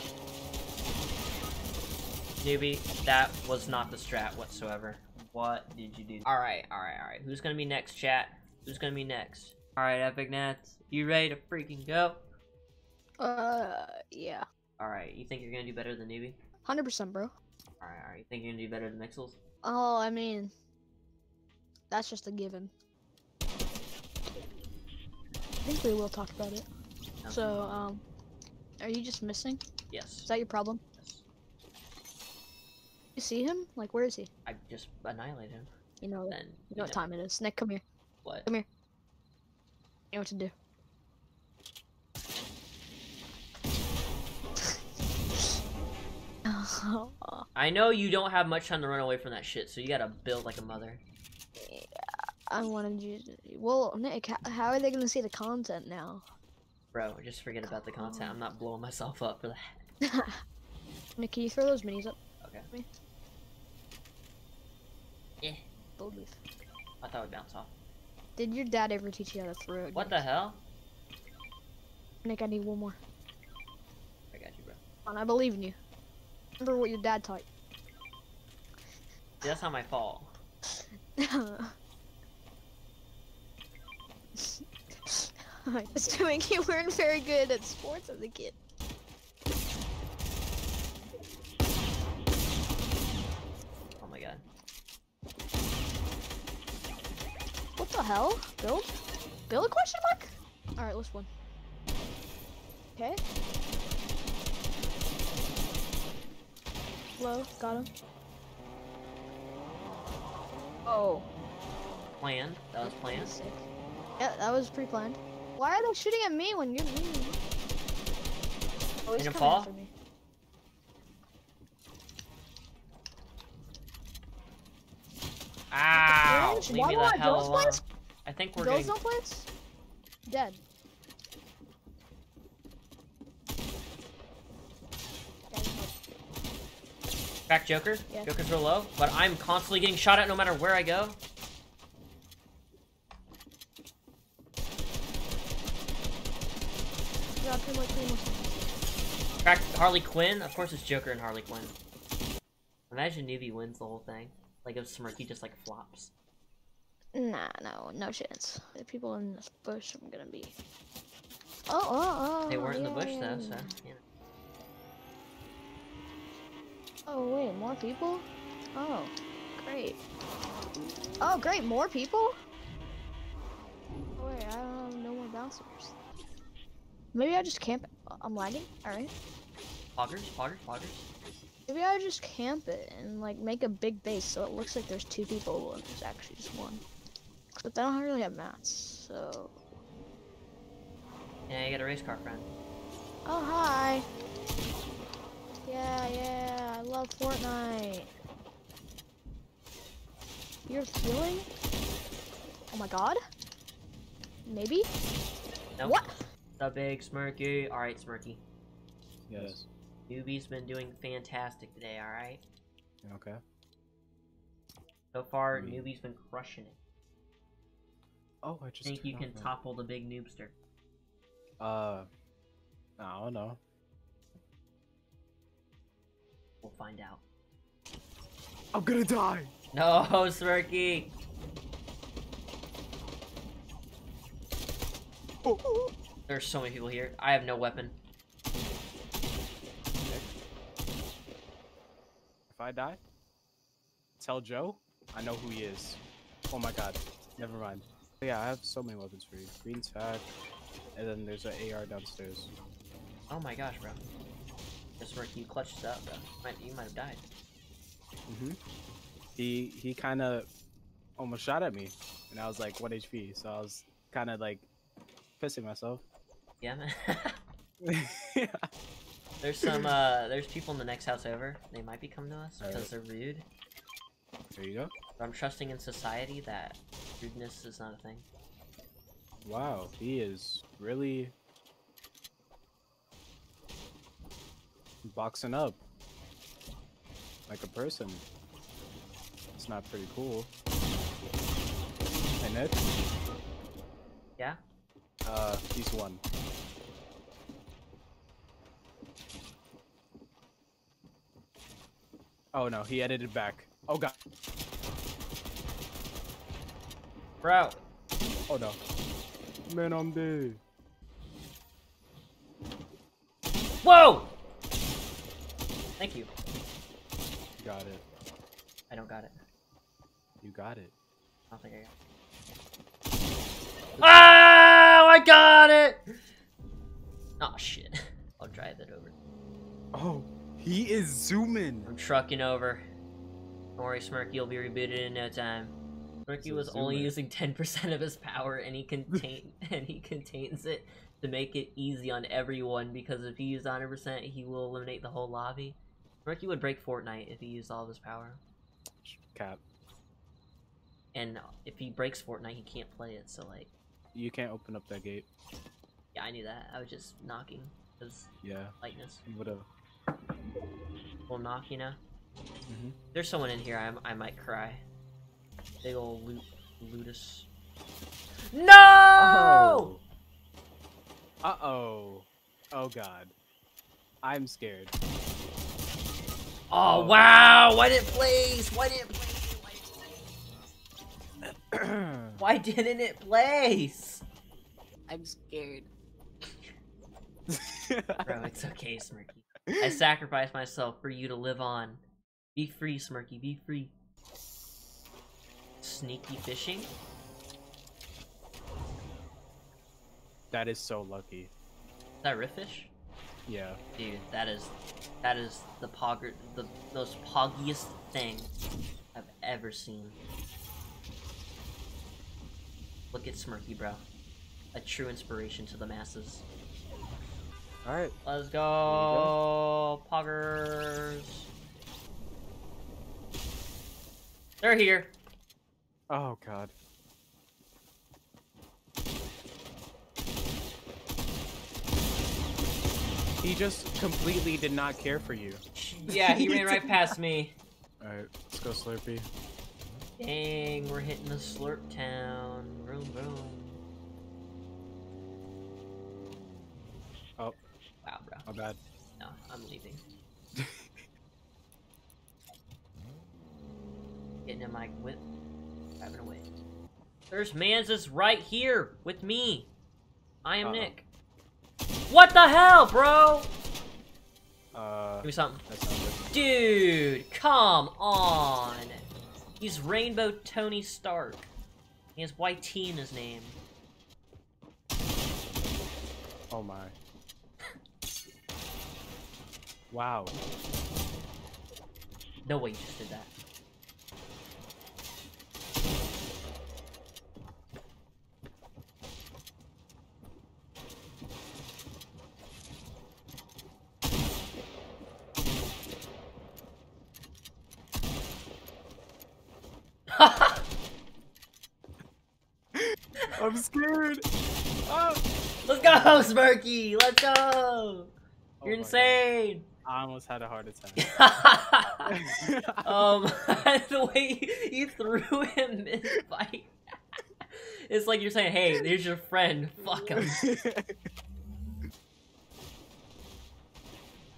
Newbie, that was not the strat whatsoever. What did you do? Alright, alright, alright. Who's gonna be next, chat? Who's gonna be next? Alright, Epic Nats, you ready to freaking go? Uh, yeah. Alright, you think you're gonna do better than Newbie? 100%, bro. Alright, alright. You think you're gonna do better than Mixels? Oh, I mean, that's just a given. I think we will talk about it. So, um, are you just missing? Yes. Is that your problem? yes. You see him? Like, where is he? I just annihilated him. You know, Then, you know what time it is. Nick, come here. What? Come here. You know what to do. I know you don't have much time to run away from that shit, so you gotta build like a mother. Yeah, I wanted you to... Well, Nick, how, are they going to see the content now? Bro, just forget about the content. I'm not blowing myself up for that. Nick, can you throw those minis up? Okay. Build leaf. I thought it would bounce off. Did your dad ever teach you how to throw it? What the hell? Nick, I need one more. I got you, bro. Come on, I believe in you. Remember what your dad taught See, that's not my fault. I was doing you weren't very good at sports as a kid. Oh my god. What the hell? Build? Build a question mark? Alright, let's one. Okay. Low, got him. Oh. planned. That was planned. Sick. Yeah, that was pre-planned. Why are they shooting at me when you're me? Oh, he's Didn't coming fall? after me. Ow! Leave why me do the I hell alone. plates? I think we're Those getting. no plates? Dead. Crack Joker. Yeah. Joker's real low, but I'm constantly getting shot at no matter where I go. Drop him like three more times. Crack Harley Quinn. Of course, it's Joker and Harley Quinn. Imagine Newbie wins the whole thing. Like if Smirky just like flops. Nah, no, no chance. The people in this bush I'm gonna be. Oh, oh, oh. They weren't in the bush though, so you know. Oh wait, more people? Oh, great. Oh great, more people? Oh, wait, I don't have no more bouncers. Maybe I just camp. I'm lagging. All right. Poggers, poggers, poggers. Maybe I just camp it and like make a big base so it looks like there's two people when there's actually just one. But they don't really have mats, so. Yeah, you got a race car friend. Oh hi. Yeah, yeah, I love Fortnite. You're healing? Oh my god. Maybe? Nope. What? The big Smirky. All right, Smirky. Yes. Newbie's been doing fantastic today. All right. Okay. So far, Sweet. Newbie's been crushing it. Oh, I just Think you can topple the big noobster? Uh, I don't know. We'll find out. I'm gonna die. No, Smirky. Oh, oh. There's so many people here. I have no weapon. If I die, tell Joe I know who he is. Oh my god. Never mind. Yeah, I have so many weapons for you. Green tack, and then there's an AR downstairs. Oh my gosh, bro. Just Smirky, you clutched up. Might, you might have died. Mm-hmm. He he kind of almost shot at me, and I was like 1 HP, so I was kind of like pissing myself. Yeah, man. yeah. there's some, uh, there's people in the next house over. They might be coming to us because they're rude. There you go. But I'm trusting in society that rudeness is not a thing. Wow, he is really boxing up like a person. It's not pretty cool. And it, Yeah? uh, he's one. Oh no, he edited back. Oh god. Bro, Oh no. Man, I'm dead. whoa! Thank you. Got it. I don't got it. You got it. I don't think I got it. Oh, I got it! Oh shit. I'll drive it over. Oh, he is zooming. I'm trucking over. Don't worry, Smirky will be rebooted in no time. Smirky was only using 10% of his power and he contain and he contains it to make it easy on everyone because if he used 100% he will eliminate the whole lobby. Smirky would break Fortnite if he used all of his power. Cap. And if he breaks Fortnite he can't play it, so like You can't open up that gate. yeah, I knew that. I was just knocking because Yeah, lightness. have. We'll knock, you know? Mhm. There's someone in here I, I might cry. Big ol' loot, Ludus. No! Uh oh. Oh god. I'm scared. Oh, Oh. wow! Why didn't it place? Why didn't it place? Why didn't it place? Why didn't it place? I'm scared. Bro, it's okay, Smirky. I sacrificed myself for you to live on. Be free, Smirky, be free. Sneaky fishing? that is so lucky. Is that riff fish? Yeah. Dude, that is that is the pogger the most poggiest thing I've ever seen. Look at Smirky, bro. A true inspiration to the masses. All right. Let's go, Poggers. They're here. Oh god. He just completely did not care for you. Yeah, he ran right past me. Alright, let's go Slurpy. Dang, we're hitting the slurp town. Boom, boom. Oh. Wow, bro. My bad. No, I'm leaving. Getting in my whip. Driving away. There's Manzus right here with me. I am Uh-oh. Nick. What the hell, bro? Uh, Give me something. Dude, come on. He's Rainbow Tony Stark. He has YT in his name. Oh my. Wow. No way you just did that. I'm scared. Ah! Let's go, Smirky! Let's go! Oh You're my God. insane! I almost had a heart attack. um, the way you threw him mid-fight. It's like you're saying, hey, there's your friend, fuck him.